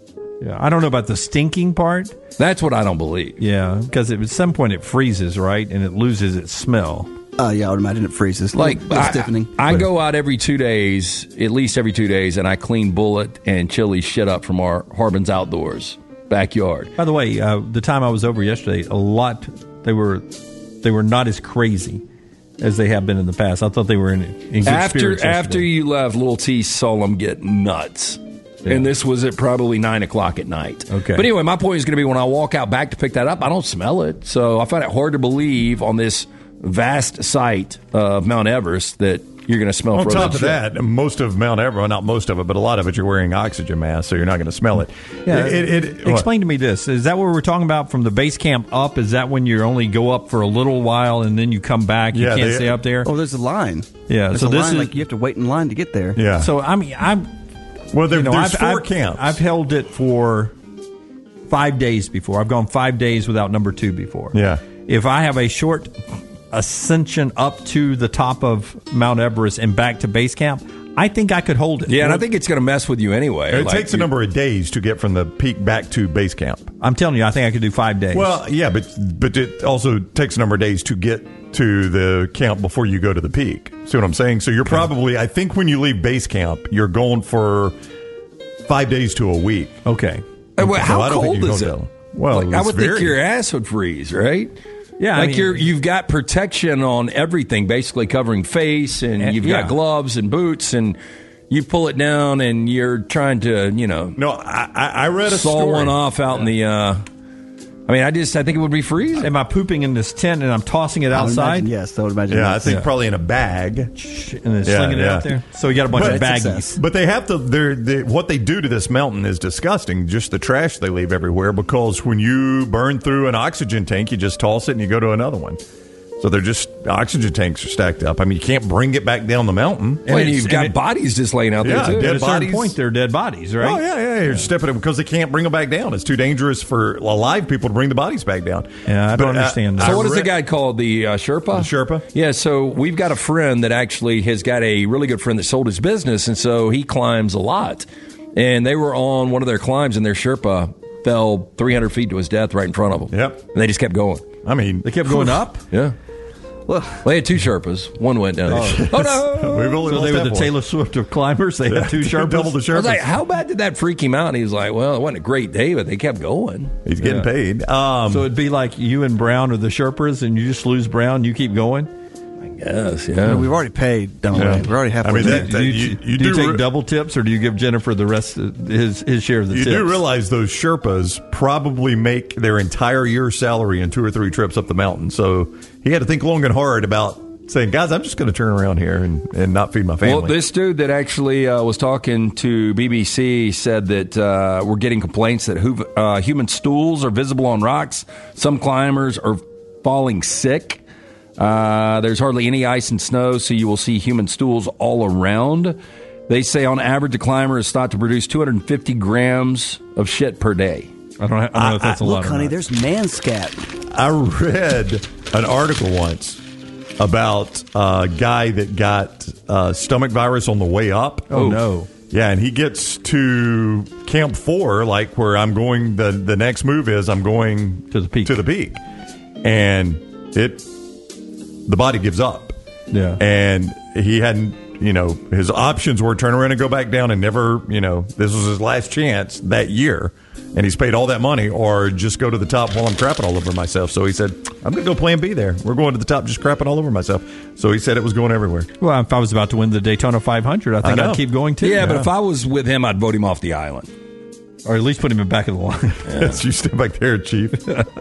Yeah. I don't know about the stinking part. That's what I don't believe. Yeah, because at some point it freezes, right, and it loses its smell. Uh, yeah, I would imagine it freezes. Like Little I- stiffening. I, go out every two days, at least every two days, and I clean bullet and chili shit up from our Harbin's outdoors backyard. By the way, uh, the time I was over yesterday, a lot they were they were not as crazy as they have been in the past. I thought they were in, in good after spirits after yesterday. you left, Little T saw them get nuts. And this was at probably nine o'clock at night. Okay. But anyway, my point is going to be when I walk out back to pick that up, I don't smell it. So I find it hard to believe on this vast site of Mount Everest that you're going to smell On frozen top of shit. that, most of Mount Everest, well, not most of it, but a lot of it, you're wearing oxygen mask, so you're not going to smell it. Yeah, It- it- it- what? explain to me this. Is that what we're talking about from the base camp up? Is that when you only go up for a little while and then you come back? You Yeah, can't they- stay up there. Oh, there's a line. Yeah, There's so a this line, is- like you have to wait in line to get there. Yeah. So I mean, I'm well, there, you know, there's I've, 4 I've- camps. I've held it for five days before. I've gone five days without number two before. Yeah. If I have a short ascension up to the top of Mount Everest and back to base camp, I think I could hold it. Yeah, and I think it's going to mess with you anyway. it Like, takes a you- number of days to get from the peak back to base camp. I'm telling you, I think I could do five days. Well, yeah, but but it also takes a number of days to get to the camp before you go to the peak. See what I'm saying? So you're probably, I think, when you leave base camp, you're going for five days to a week. okay. Uh, well, So I how don't think cold you is go it? down. Well, Like, I it's would very- think your ass would freeze, right? Oh, Yeah, I like mean- you're you've got protection on everything, basically covering face, and Eh, you've yeah. got gloves and boots, and you pull it down, and you're trying to, you know, No, I, I I read a saw story. one off out in the. uh I mean, I just I think it would be freezing. Am I pooping in this tent and I'm tossing it I would outside? Imagine, yes, I would imagine. Yeah, I that's- think probably in a bag. And then Yeah, slinging it yeah. out there. So you got a bunch But- of That's baggies. But they have to. They're, they, what they do to this mountain is disgusting. Just the trash they leave everywhere. Because when you burn through an oxygen tank, you just toss it and you go to another one. So they're just oxygen tanks are stacked up. I mean, you can't bring it back down the mountain. And Well, and it's- you've got and it- bodies just laying out Yeah, there too. dead At a certain bodies. point, they're dead bodies, right? Oh yeah, yeah, you're stepping it because they can't bring them back down. It's too dangerous for alive people to bring the bodies back down. uh, Yeah, I don't understand that. So what is read- the guy called? The uh, Sherpa. The Sherpa? Yeah. So we've got a friend that actually has got a really good friend that sold his business, and so he climbs a lot. And they were on one of their climbs, and their Sherpa fell 300 feet to his death right in front of him. Yep. And they just kept going. I mean, They kept going up. Yeah. Well, they had two Sherpas. One went down. Oh, no. We've only So lost they were that the one. Taylor Swift of climbers. They had two sharp double the I Sherpas. was like, how bad did that freak him out? And he was like, well, it wasn't a great day, but they kept going. He's getting Yeah. paid. Um, So it'd be like you and Brown are the Sherpas, and you just lose Brown. You keep going. Yes, I mean, yeah. we've already paid. Don't Yeah. we? We're already halfway. I mean, there. that- Do you, you- you do you do take re- double tips, or do you give Jennifer the rest of his his share of the You tips? do realize those Sherpas probably make their entire year's salary in two or three trips up the mountain. So he had to think long and hard about saying, guys, I'm just going to turn around here and, and not feed my family. Well, this dude that actually uh, was talking to BBC said that uh, we're getting complaints that hoof, uh, human stools are visible on rocks. Some climbers are falling sick. Uh, there's hardly any ice and snow, so you will see human stools all around. They say on average, a climber is thought to produce 250 grams of shit per day. I don't, I don't know if that's a lot. Look, or honey, not. there's man scat. I read an article once about a guy that got uh, stomach virus on the way up. Oh, no. Yeah, and he gets to camp four, like where I'm going. the The next move is I'm going To the peak. To the peak, and it the body gives up. Yeah. and he hadn't. You know, his options were turn around and go back down and never. You know, this was his last chance that year, and he's paid all that money, or just go to the top while I'm crapping all over myself. So he said, "I'm going to go Plan B. There, we're going to the top, just crapping all over myself." So he said it was going everywhere. Well, if I was about to win the Daytona 500, I think I I know. would keep going too. Yeah, but if I was with him, I'd vote him off the island. or at least put him in back of the line. Yes, you stay back there, Chief.